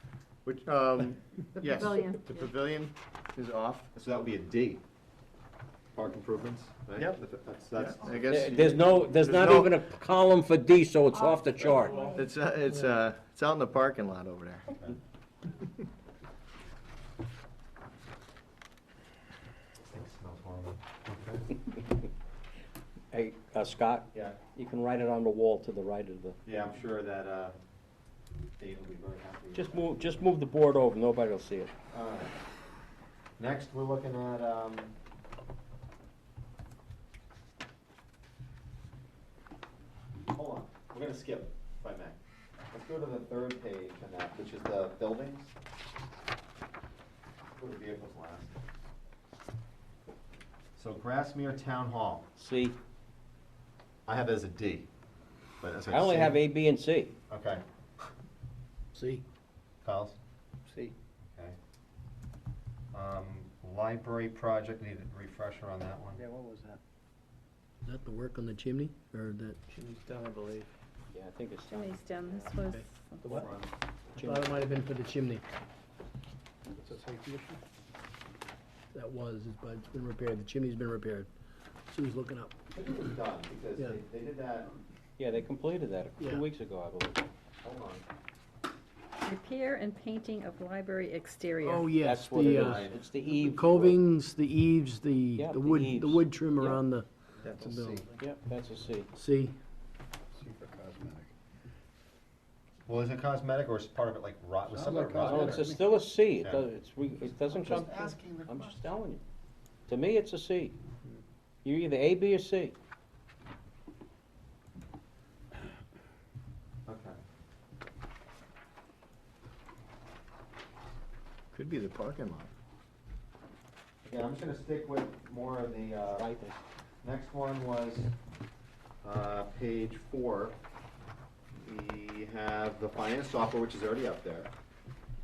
Which, um, yes. pavilion. The pavilion is off. So that would be a D. Park improvements, right? Yep. That's, Yeah, that's, I guess. There- There's no, there's not even a column for D, so it's off the chart. Oh. It's, uh, it's, uh, it's out in the parking lot over there. this thing smells horrible. Hey, uh, Scott, Yeah, you can write it on the wall to the right of the, yeah, I'm sure that, uh, Dave will be very happy. with just that. move, just move the board over, nobody will see it. All right. Next, we're looking at, um, hold on, we're gonna skip, if I may. Let's go to the third page on that, which is the buildings. Go to vehicles last. So Grassmere Town Hall, C. I have it as a D, but as I I only see- have A, B, and C. Okay, see, Kyle's? See? Okay. Um, library project, need a refresher on that one. Yeah, what was that? is that the work on the chimney, or that, Jimmy's done, I believe. Yeah, I think it's Jimmy's down, this was, the what? Front. I thought it might have been for the chimney, It's a safety issue? that was, but it's been repaired, the chimney's been repaired. Sue's looking up. I think it was done, because Yeah. they, they did that, Yeah, they completed that Yeah. two weeks ago, I believe. hold on. repair and painting of library exterior. Oh, yes, That's what it the, uh, is. It's the E the eve. covings, the eaves, the, Yeah, the the wood, the eaves. wood trim Yeah. around the, That's a a bill. C. Yep, that's a C. see, Super cosmetic. Well, is it cosmetic, or is part of it like rot, was Sounds some of it like No, Oh, rot? it's a- still a C. It Yeah. does- It's, re- it doesn't come, Just asking the I'm question. just telling you. To me, it's a C. You're either A, B, or C. Okay. Could be the parking lot. Again, I'm just gonna stick with more of the, uh, Right there. next one was, uh, page four. We have the finance software, which is already up there.